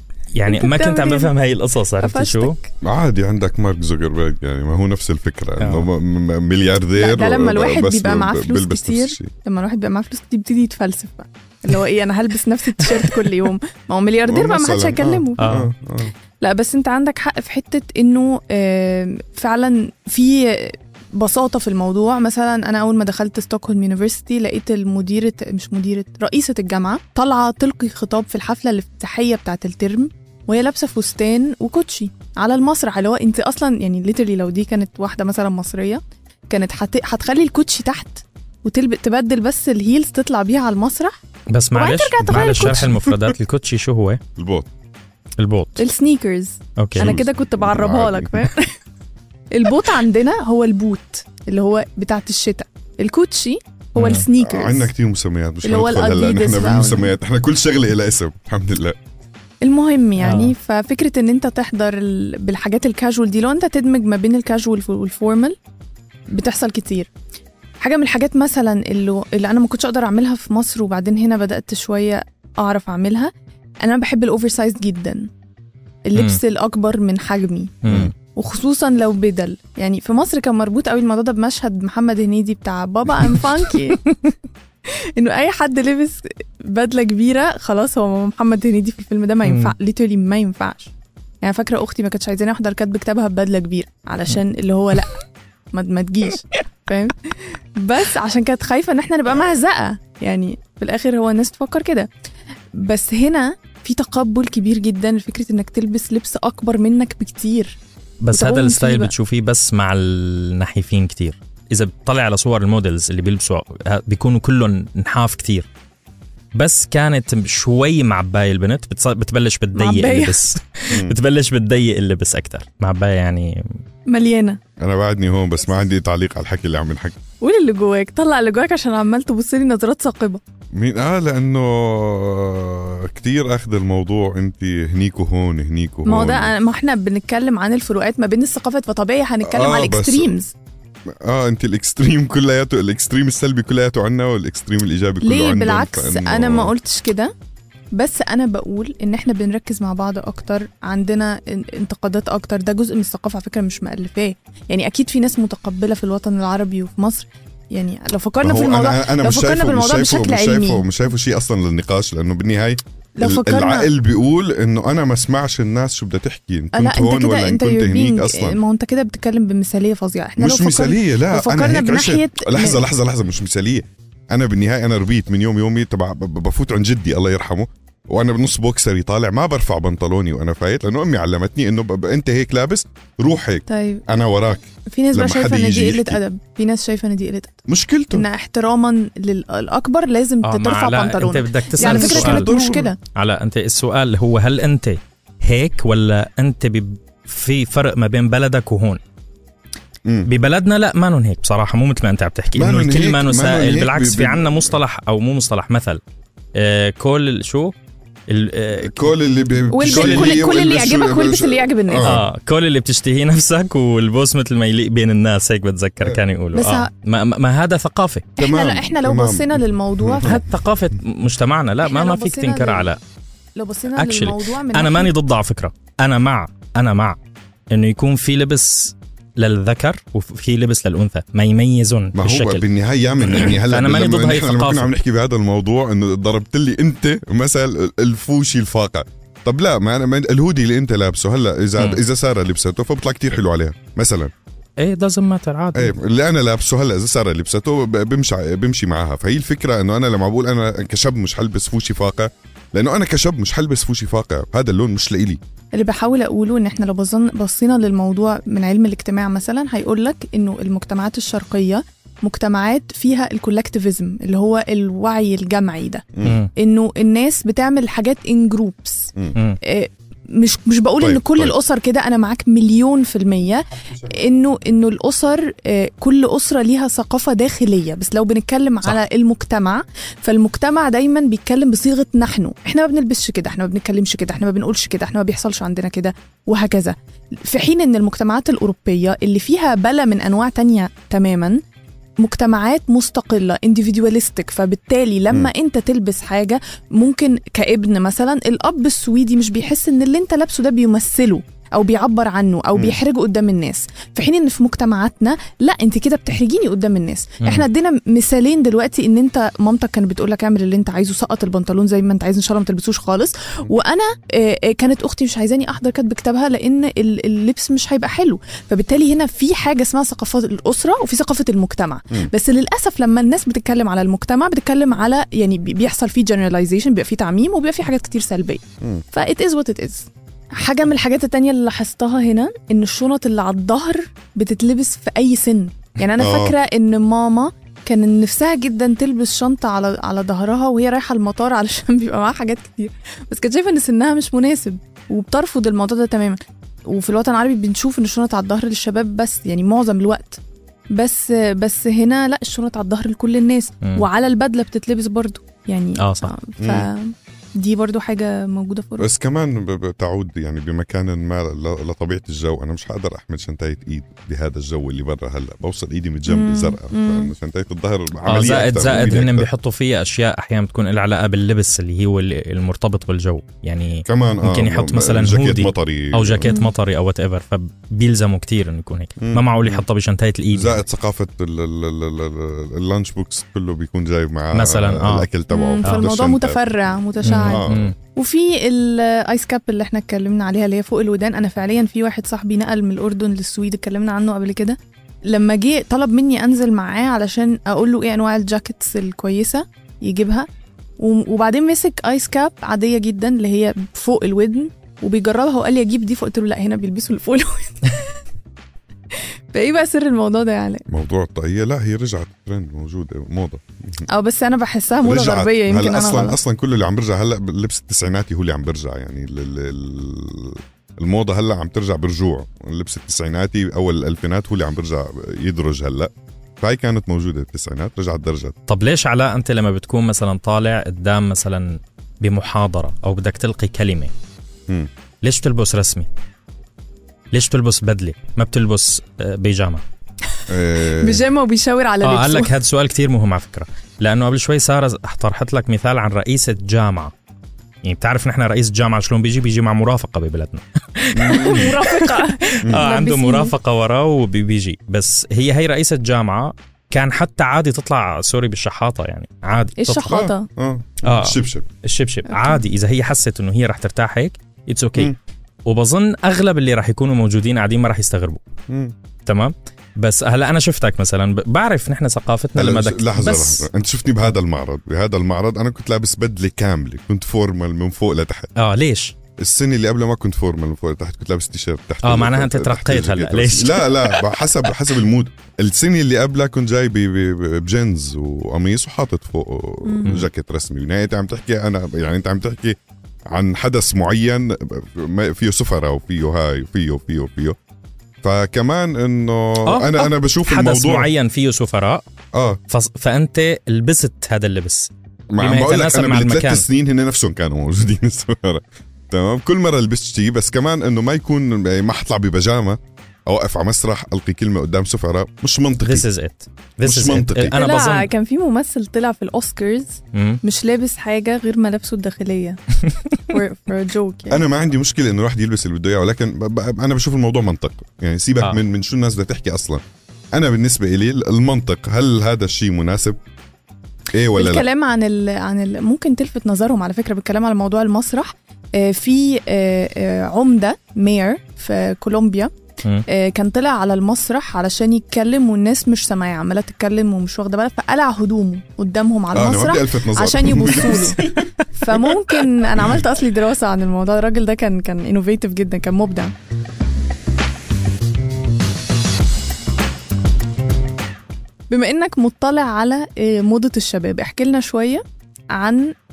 يعني أنت ما كنت عم بتعمل إيه؟ بفهم هاي القصص عرفت شو؟ قفشتك. عادي عندك مارك زوكربيرج يعني ما هو نفس الفكره انه آه. م- م- ملياردير لا، ده لما و- الواحد بس بيبقى معاه ب- فلوس بيلبس نفس كتير. الشيء. لما الواحد بيبقى معاه فلوس كتير بيبتدي يتفلسف بقى اللي هو ايه انا هلبس نفس التيشيرت كل يوم ما هو ملياردير بقى ما حدش مثلاً، آه. هيكلمه آه. آه، آه. لا بس انت عندك حق في حته انه آم، فعلا في بساطه في الموضوع مثلا انا اول ما دخلت ستوكهولم يونيفرسيتي لقيت المديره مش مديره رئيسه الجامعه طالعه تلقي خطاب في الحفله الافتتاحيه بتاعه الترم وهي لابسه فستان وكوتشي على المسرح اللي هو انت اصلا يعني ليترلي لو دي كانت واحده مثلا مصريه كانت هت- هتخلي الكوتشي تحت وتلبق تبدل بس الهيلز تطلع بيها على المسرح بس وبعدين معلش ترجع تغير معلش شرح الكوتشي. المفردات الكوتشي شو هو؟ البوت آه، البوط السنيكرز اوكي انا شوز. كده كنت بعربها عادي. لك فاهم البوت عندنا هو البوت اللي هو بتاعت الشتاء الكوتشي هو مم. عندنا السنيكرز كتير مسميات مش اللي هو هندخل هلا الأديداس نحن بقى. بالمسميات احنا كل شغله لها اسم الحمد لله المهم يعني آه. آه. ففكره ان انت تحضر ال... بالحاجات الكاجوال دي لو انت تدمج ما بين الكاجوال والفورمال بتحصل كتير حاجه من الحاجات مثلا اللي, اللي انا ما كنتش اقدر اعملها في مصر وبعدين هنا بدات شويه اعرف اعملها انا بحب الاوفر سايز جدا اللبس الاكبر من حجمي مم. وخصوصا لو بدل يعني في مصر كان مربوط قوي الموضوع ده بمشهد محمد هنيدي بتاع بابا ام فانكي انه اي حد لبس بدله كبيره خلاص هو محمد هنيدي في الفيلم ده ما مم. ينفع ليتولي ما ينفعش يعني فاكره اختي ما كانتش عايزاني احضر كاتب كتابها ببدله كبيره علشان اللي هو لا ما, ما تجيش فاهم بس عشان كانت خايفه ان احنا نبقى مهزقه يعني في الاخر هو الناس تفكر كده بس هنا في تقبل كبير جدا لفكره انك تلبس لبس اكبر منك بكتير بس هذا وتقوم الستايل فيه بقى. بتشوفيه بس مع النحيفين كتير اذا بتطلع على صور المودلز اللي بيلبسوا ه- بيكونوا كلهم نحاف كتير بس كانت شوي معباية البنت بتص- بتبلش بتضيق معباية. اللبس بتبلش بتضيق اللبس اكثر معباية يعني مليانه انا بعدني هون بس ما عندي تعليق على الحكي اللي عم ينحكي قول اللي جواك طلع اللي جواك عشان عمال تبص لي نظرات ثاقبه مين اه لانه كتير اخذ الموضوع انت هنيك وهون هنيك وهون ما هو ده أنا- ما احنا بنتكلم عن الفروقات ما بين الثقافات فطبيعي هنتكلم آه، عن بس- الاكستريمز اه انت الاكستريم كلياته الاكستريم السلبي كلياته عنا والاكستريم الايجابي كله ليه عندهم، بالعكس فإنه- انا ما قلتش كده بس انا بقول ان احنا بنركز مع بعض اكتر عندنا ان- انتقادات اكتر ده جزء من الثقافه على فكره مش مؤلفاه يعني اكيد في ناس متقبله في الوطن العربي وفي مصر يعني لو فكرنا ما في هو الموضوع انا, أنا لو مش فكرنا شايفه بالموضوع مش شايفه بشكل مش شايفه علمي. مش شايفه شيء اصلا للنقاش لانه بالنهايه لو ال- فكرنا العقل بيقول انه انا ما اسمعش الناس شو بدها تحكي إن آه، كنت لا هون انت ولا كده ان انت كنت you're هنيك being- اصلا ما هو انت كده بتتكلم بمثاليه فظيعه احنا لو مش فكرنا- مثاليه لو لا انا فكرنا هيك عشت بناحية- لحظه لحظه لحظه مش مثاليه انا بالنهايه انا ربيت من يوم يومي تبع ب- ب- بفوت عند جدي الله يرحمه وانا بنص بوكسري طالع ما برفع بنطلوني وانا فايت لانه امي علمتني انه ب- ب- انت هيك لابس روح هيك طيب انا وراك في ناس لما بقى حد شايفه ان يجي دي قله يحكي. ادب في ناس شايفه ان دي قله ادب ان مشكلته احتراما للاكبر لازم آه، مع- ترفع لا، انت بنطلونك يعني بدك دي تسال على فكره كانت سؤال ضروري. مشكله على انت السؤال هو هل انت هيك ولا انت بب- في فرق ما بين بلدك وهون مم. ببلدنا لا مانن هيك بصراحه مو مثل ما انت عم تحكي انه مانن هيك، الكل مانن مانن سائل هيك بالعكس ب- في ب- عنا مصطلح او مو مصطلح مثل آه كل ال- شو ال- آه كل اللي بي... والبس كل- كل, اللي- كل, اللي يعجبك والبس اللي يعجب الناس آه. اه كل اللي بتشتهيه نفسك والبوس مثل ما يليق بين الناس هيك بتذكر إيه. كان يقولوا بس آه. ه- ما, ما- ما هذا ثقافه احنا لو, احنا لو بصينا للموضوع ف- هذا ثقافه مجتمعنا لا ما إحنا ما لو فيك بصينا تنكر لل- على لو بصينا Actually، للموضوع من انا ناحية- ماني ضد على فكره انا مع انا مع انه يكون في لبس للذكر وفي لبس للانثى ما يميزون ما هو بالشكل بالنهايه يعمل يعني هلا فأنا ماني لما- ضد هاي نحن لما الثقافة. كنا عم نحكي بهذا الموضوع انه ضربت لي انت مثل الفوشي الفاقع طب لا ما أنا ما الهودي اللي انت لابسه هلا اذا مم. اذا ساره لبسته فبطلع كتير حلو عليها مثلا ايه دازنت ماتر عادي ايه اللي انا لابسه هلا اذا ساره لبسته ب- بمشي بمشي معاها فهي الفكره انه انا لما بقول انا كشاب مش حلبس فوشي فاقع لانه انا كشاب مش حلبس فوشي فاقع هذا اللون مش لإلي اللي بحاول اقوله ان احنا لو بصن- بصينا للموضوع من علم الاجتماع مثلا هيقول لك انه المجتمعات الشرقيه مجتمعات فيها الكولكتيفيزم اللي هو الوعي الجمعي ده مم. انه آه. الناس بتعمل حاجات ان جروبس مم. مش مش بقول طيب، ان كل طيب. الاسر كده انا معاك مليون في الميه انه انه الاسر آه، كل اسره ليها ثقافه داخليه بس لو بنتكلم صح. صح. على المجتمع فالمجتمع دايما بيتكلم بصيغه نحن احنا ما بنلبسش كده احنا ما بنتكلمش كده احنا ما بنقولش كده احنا ما بيحصلش عندنا كده وهكذا في حين ان المجتمعات الاوروبيه اللي فيها بلا من انواع تانية تماما مجتمعات مستقلة individualistic فبالتالي لما م. انت تلبس حاجة ممكن كابن مثلا الاب السويدي مش بيحس ان اللي انت لابسه ده بيمثله او بيعبر عنه او م. بيحرجه قدام الناس في حين ان في مجتمعاتنا لا انت كده بتحرجيني قدام الناس مم. احنا ادينا مثالين دلوقتي ان انت مامتك كانت بتقول لك اعمل اللي انت عايزه سقط البنطلون زي ما انت عايز ان شاء الله ما تلبسوش خالص وانا آه، آه، كانت اختي مش عايزاني احضر كاتب كتابها لان ال- اللبس مش هيبقى حلو فبالتالي هنا في حاجه اسمها ثقافات الاسره وفي ثقافه المجتمع مم. بس للاسف لما الناس بتتكلم على المجتمع بتتكلم على يعني بي- بيحصل فيه generalization بيبقى فيه تعميم وبيبقى فيه حاجات كتير سلبيه مم. فات از وات ات از حاجه من الحاجات التانية اللي لاحظتها هنا ان الشنط اللي على الظهر بتتلبس في اي سن يعني انا آه. فاكره ان ماما كان نفسها جدا تلبس شنطه على على ظهرها وهي رايحه المطار علشان بيبقى معاها حاجات كتير بس كانت شايفه ان سنها مش مناسب وبترفض الموضوع ده تماما وفي الوطن العربي بنشوف ان الشنط على الظهر للشباب بس يعني معظم الوقت بس بس هنا لا الشنط على الظهر لكل الناس مم. وعلى البدله بتتلبس برضو يعني آه، صح. ف دي برضو حاجه موجوده في أوروبا. بس كمان ب- ب- تعود يعني بمكان ما ل- لطبيعه الجو انا مش حقدر احمل شنطايه ايد بهذا الجو اللي برا هلا بوصل ايدي متجمده مم. زرقاء مم. فأنا شنطايه الظهر اه عمليه زائد أكتر، زائد مفيدة هن أكتر. بيحطوا فيها اشياء احيانا بتكون لها علاقه باللبس اللي هو ال- المرتبط بالجو يعني كمان آه ممكن يحط م- مثلاً جاكيت هودي مطري او جاكيت مم. مطري او وات ايفر فبيلزموا كثير انه يكون هيك مم. ما معقول يحطها بشنتايه الايد زائد ثقافة ال- ال- ال- ال- ال- اللانش بوكس كله بيكون جايب معاه مثلاً، آه. الأكل تبعه مم، بده فالموضوع الشنطة. متفرع آه. متشعب مم. وفي الايس كاب اللي احنا اتكلمنا عليها اللي هي فوق الودان انا فعليا في واحد صاحبي نقل من الاردن للسويد اتكلمنا عنه قبل كده لما جه طلب مني انزل معاه علشان اقول له ايه انواع الجاكيتس الكويسه يجيبها و- وبعدين مسك ايس كاب عاديه جدا اللي هي فوق الودن وبيجربها وقال لي اجيب دي فقلت له لا هنا بيلبسوا اللي فوق الودن فايه بقى سر الموضوع ده يعني؟ يا علاء؟ موضوع الطاقية لا هي رجعت ترند موجودة موضة او بس انا بحسها موضه رجعت. غربيه يمكن هلا انا أصلا غلط. أصلا كله اللي عم برجع هلا لبس التسعيناتي هو اللي عم برجع يعني ال- ال- ال- الموضة هلا عم ترجع برجوع اللبس التسعيناتي أول الألفينات هو اللي عم برجع يدرج هلا فهي كانت موجودة التسعينات رجعت درجت طب ليش علاء انت لما بتكون مثلا طالع قدام مثلا بمحاضره او بدك تلقي كلمه مم. ليش بتلبس رسمي؟ ليش بتلبس بدله؟ ما بتلبس آه، بيجامه؟ آه، بيجامه وبيشاور على اه قال لبسه لك هذا سؤال كتير مهم على فكره لانه قبل شوي ساره طرحت لك مثال عن رئيسه جامعه يعني بتعرف نحن رئيس جامعه شلون بيجي بيجي مع مرافقه ببلدنا مرافقه اه عنده ملبسينه. مرافقه وراه وبيجي بس هي هي رئيسه جامعه كان حتى عادي تطلع سوري بالشحاطه يعني عادي ايه تطلع- الشحاطه؟ اه آه. الشبشب الشبشب أوكي. عادي اذا هي حست انه هي رح ترتاح هيك اتس اوكي مم. okay. وبظن اغلب اللي رح يكونوا موجودين قاعدين ما رح يستغربوا مم. تمام بس هلا انا شفتك مثلا ب- بعرف نحن ثقافتنا هلا لما ش- بدك لحظة بس لحظة انت شفتني بهذا المعرض بهذا المعرض انا كنت لابس بدلة كاملة كنت فورمال من فوق لتحت اه ليش السنة اللي قبلها ما كنت فورمال من فوق لتحت كنت لابس تيشيرت تحت آه، ال- معناها تحت أنت ال- تحت ترقيت هلأ، الجاكيت. ليش؟ لا لا حسب حسب المود السنة اللي قبلها كنت جاي ب- ب- ب- بجينز وقميص وحاطط فوق مم. جاكيت رسمي يعني انت عم تحكي انا يعني انت عم تحكي عن حدث معين ما- فيه سفرة وفيه هاي وفيه وفيه وفيه فكمان انه آه، انا آه. انا بشوف حدث الموضوع معين فيه سفراء اه فص- فانت لبست هذا اللبس ما بما عم بقول لك يتناسب انا مع من المكان. ثلاث سنين هن نفسهم كانوا موجودين الصورة تمام كل مره لبست شيء بس كمان انه ما يكون يعني ما حطلع ببجامه اوقف على مسرح القي كلمه قدام سفره مش منطقي This is it مش This is منطقي. it. انا لا بظن كان في ممثل طلع في الاوسكارز مم. مش لابس حاجه غير ملابسه الداخليه for, for a joke يعني انا ما عندي مشكله انه الواحد يلبس اللي بده اياه ولكن ب- ب- انا بشوف الموضوع منطق يعني سيبك آه. آه. من من شو الناس بدها تحكي اصلا انا بالنسبه لي المنطق هل هذا الشيء مناسب ايه ولا لا الكلام عن ال... عن ال... ممكن تلفت نظرهم على فكره بالكلام على موضوع المسرح آه، في آه، آه، عمده مير في كولومبيا مم. آه، كان طلع على المسرح علشان يتكلم والناس مش سامعاه عماله تتكلم ومش واخده بالها فقلع هدومه قدامهم على آه انا ما المسرح بدي الفت نظر عشان يبصوا له فممكن انا عملت اصلي دراسه عن الموضوع الراجل ده كان كان انوفيتيف جدا كان مبدع بما انك مطلع على آه، موضه الشباب احكي لنا شويه عن